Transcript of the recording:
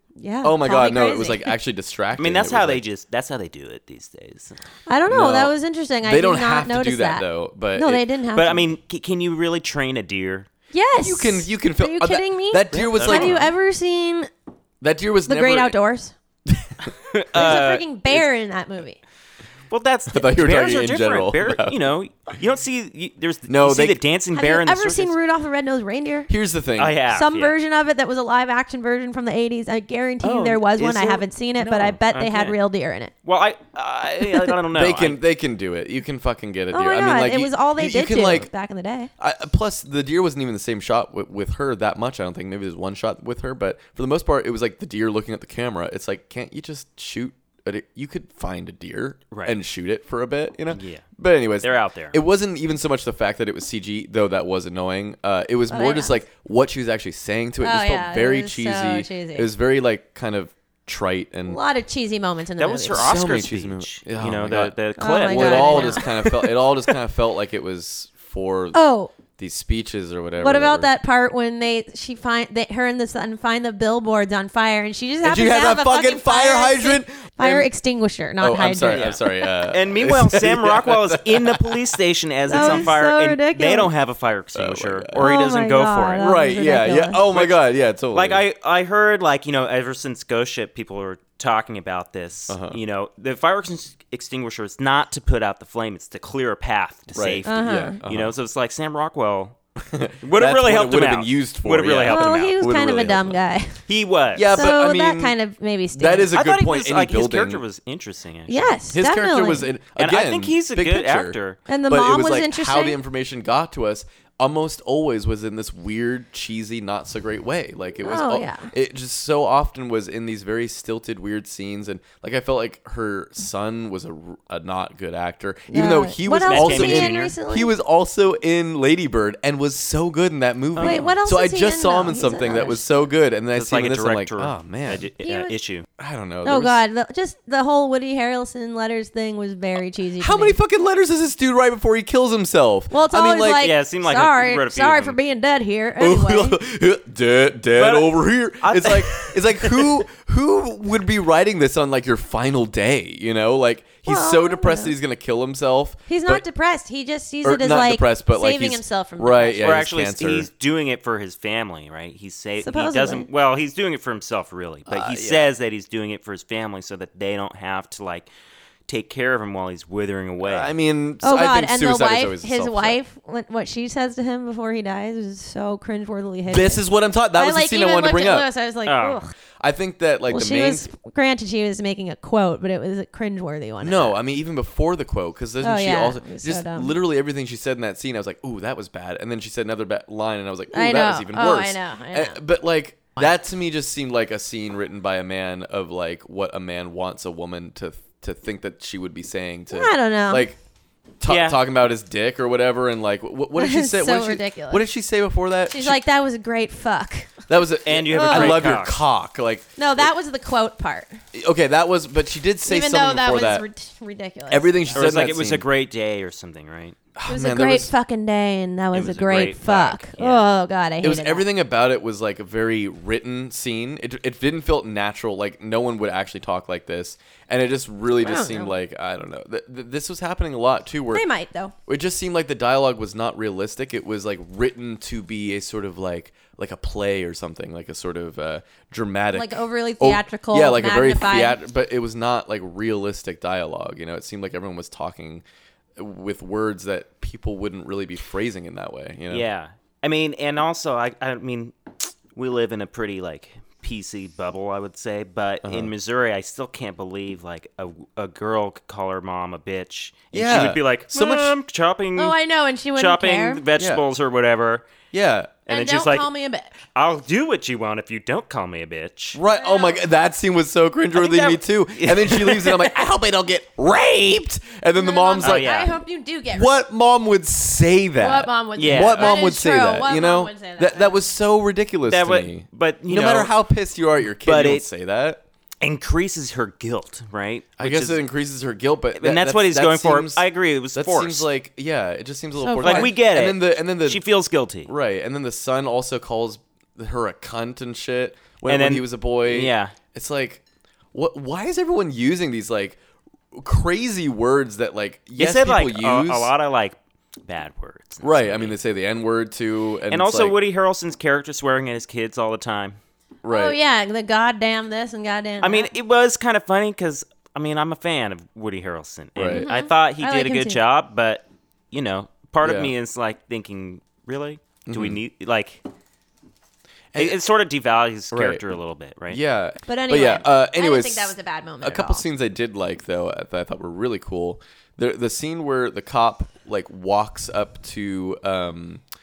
Yeah. Oh my Call me god, no, it was crazy. like actually distracting. I mean, that's It was how like- they just that's how they do it these days. I don't know. No. that was interesting. I They did don't not have to do notice that, though, but no, it- they didn't have. But to. I mean, c- can you really train a deer? yes. You can you can feel Are you uh, that- kidding me? That deer was Have e- like have you ever seen that deer was The never Great Outdoors? There's a freaking bear in that movie. Well, that's I thought you were bears talking are in different. general Bear, about- you know, you don't see you, there's No, you see they- the dancing Have bear you in the ever seen circus. Rudolph the Red-Nosed Reindeer? Here's the thing. I have Some Oh, yeah. version of it that was a live action version from the 80s. I guarantee Oh, you there was is one. I there? haven't seen it, but No, I bet they had okay. real deer in it. Well, I I, I don't know. They can I- they can do it. You can fucking get it. Oh deer. my I god, mean, like it you- was all they you, did You can to like. back in the day. I, plus, the deer wasn't even the same shot with, with her that much. I don't think. Maybe there's one shot with her, but for the most part, it was like the deer looking at the camera. It's like, can't you just shoot? A deer? You could find a deer Right. and shoot it for a bit, you know. Yeah. But anyways, They're out there. It wasn't even so much the fact that it was CG, though that was annoying. Uh, it was Oh, more yeah. just like what she was actually saying to it. it Oh, just yeah, felt it very was so cheesy. cheesy. It was very like kind of trite A and lot of cheesy moments in the that movie. was her So many Oscar cheesy speech. movies. Oh you know my the God. the Oh clip. my well, it God, all yeah. just kind of felt. It all just kind of felt like it was for Oh, these speeches or whatever. what about were- that part when they she find that her and the son find the billboards on fire and she just Did happens you to have have that a fucking fire extin- hydrant? fire And- extinguisher, not Oh, hydrant. I'm sorry. I'm sorry. Uh, And meanwhile, Sam Rockwell is in the police station as That it's on was fire, so and ridiculous. they don't have a fire extinguisher, God. or he Oh doesn't my go God, for it. that was right. Yeah. Yeah. ridiculous. Oh my god. Yeah. Totally. Like I, I heard like you know ever since Ghost Ship people were talking about this. Uh-huh. You know the fire ex- extinguisher is not to put out the flame; it's to clear a path to Right. safety. Uh-huh. Yeah, uh-huh. You know, so it's like Sam Rockwell would That's have what really it helped would him have out. been used for, Would have really yeah. helped Well, him out. he was Would've kind of really a dumb helped guy. He was. Yeah, So But, I that mean, kind of maybe stinks. that is a I good thought he point. was, Any like, building. his character was interesting. Actually. yes, His definitely. character was in, And I again, think he's a big good picture. actor. And the but it mom was, was like How the interesting? information got to us almost always was in this weird, cheesy, not so great way. Like it was, Oh, al- yeah. it just so often was in these very stilted, weird scenes, and like I felt like her son was a, r- a not good actor, even No. though he What was else was also he in recently? he was also in Lady Bird and was so good in that movie. Wait, what else So is I he just in, saw him though? in He's something that another. was so good, and then I It's see him like in a this, I'm like, director. oh man, adi- He uh, was- issue. I don't know. There Oh was- god, the, just the whole Woody Harrelson letters thing was very cheesy. to How me. many fucking letters does this dude write before he kills himself? Well, it's I always mean, like, Yeah, it seemed like he sorry, wrote a few sorry of for them. being dead here. Anyway, dead, dead But- over here. I- it's like it's like who who would be writing this on like your final day? You know, like he's Well, I so don't depressed know. that he's gonna kill himself. he's not but- depressed. He just sees or it as not like depressed, but like saving he's- himself from right, depression. yeah. or his actually, cancer. he's doing it for his family, right? He's say he Supposedly. doesn't. Well, he's doing it for himself, really, but he Uh, yeah. says that he's doing it for his family so that they don't have to like take care of him while he's withering away. I mean, Oh I god, think and the suicide is wife, always a his self-threat. wife, what- what she says to him before he dies is so cringeworthy. hideous. This is what I'm talking. That was I, like, the scene even I wanted to looked bring at up. Lewis, I was like, Oh. ugh. I think that like Well, the she main was granted she was making a quote, but it was a cringeworthy one. No, I mean even before the quote, because doesn't Oh, she yeah. also It was so just dumb. literally everything she said in that scene? I was like, "Ooh, that was bad," and then she said another ba- line, and I was like, "Ooh, I that was know. even Oh, I worse." know, I And- know. but like that to me just seemed like a scene written by a man of like what a man wants a woman to to think that she would be saying to. I don't know. Like. ta- Yeah. Talking about his dick or whatever, and like, what, what did she say? So what did she, ridiculous. What did she say before that? she's She- like, that was a great fuck. "That was a, And you have a I great love your cock. cock." Like, No, that was the quote part. okay, that was, but she did say Even though something that before was that. rid- ridiculous. Everything she Or said, it's in like that it was scene- a oh, great day or something, right? It was man, a there great was- fucking day, and that was, was a a great, great fuck. fuck, yeah. Oh god, I hated it was that. everything about it was like a very written scene. It, it didn't feel natural. Like no one would actually talk like this, and it just really don't just seemed know. like I don't know. Th- th- this was happening a lot too. Where They might though. it just seemed like the dialogue was not realistic. It was like written to be a sort of like like a play or something, like a sort of uh, dramatic, Like overly Oh, theatrical, yeah, like a very magnified. theat- but it was not like realistic dialogue. You know, it seemed like everyone was talking with words that people wouldn't really be phrasing in that way. You know, Yeah. I mean, and also, I, I mean, we live in a pretty like PC bubble, I would say. But Uh-huh. in Missouri, I still can't believe like a, a girl could call her mom a bitch. And Yeah. She would be like, So so much- much chopping, Oh, I know, and she wouldn't chopping care. vegetables or whatever. yeah. And, and it's don't just like, call me a bitch. I'll do what you want if you don't call me a bitch. Right. Oh my god, that scene was so cringeworthy to that- me too. And then she leaves, and I'm like, I hope I don't get raped. And then the mom's Oh, like, yeah. I hope you do get What mom would say that? What mom would say Yeah. that? What That mom is would say true. that? What you mom know, would say that? that was so ridiculous That to would- me. but, you no matter know- how pissed you are at your kid, But you don't it- say that. Increases her guilt, right? I Which guess is- it increases her guilt, but that- and that's, what he's that going seems- for. I agree. It was That forced. seems like yeah, it just seems a So little forced. like we get it. And then the and then the she feels guilty. right, and then the son also calls her a cunt and shit when, And when then- he was a boy. Yeah. It's like, what? Why is everyone using these like crazy words that like They yes said people like use? a, a lot of like bad words. Right. I mean, they say the N word too, and, it's And also like, Woody Harrelson's character swearing at his kids all the time. Right. Oh yeah, the goddamn this and goddamn. I mean, that. it was kind of funny because I mean, I'm a fan of Woody Harrelson, Right. and I thought he I did like a him good too. job. But you know, part Yeah. Mm-hmm. of me is like thinking, really, do we need like? It, it sort of devalues his Right. character a little bit, right? Yeah. But anyway, yeah, uh, I anyways, don't think that was a bad moment. a at couple all. scenes I did like though uh, that I thought were really cool. The the scene where the cop like walks up to um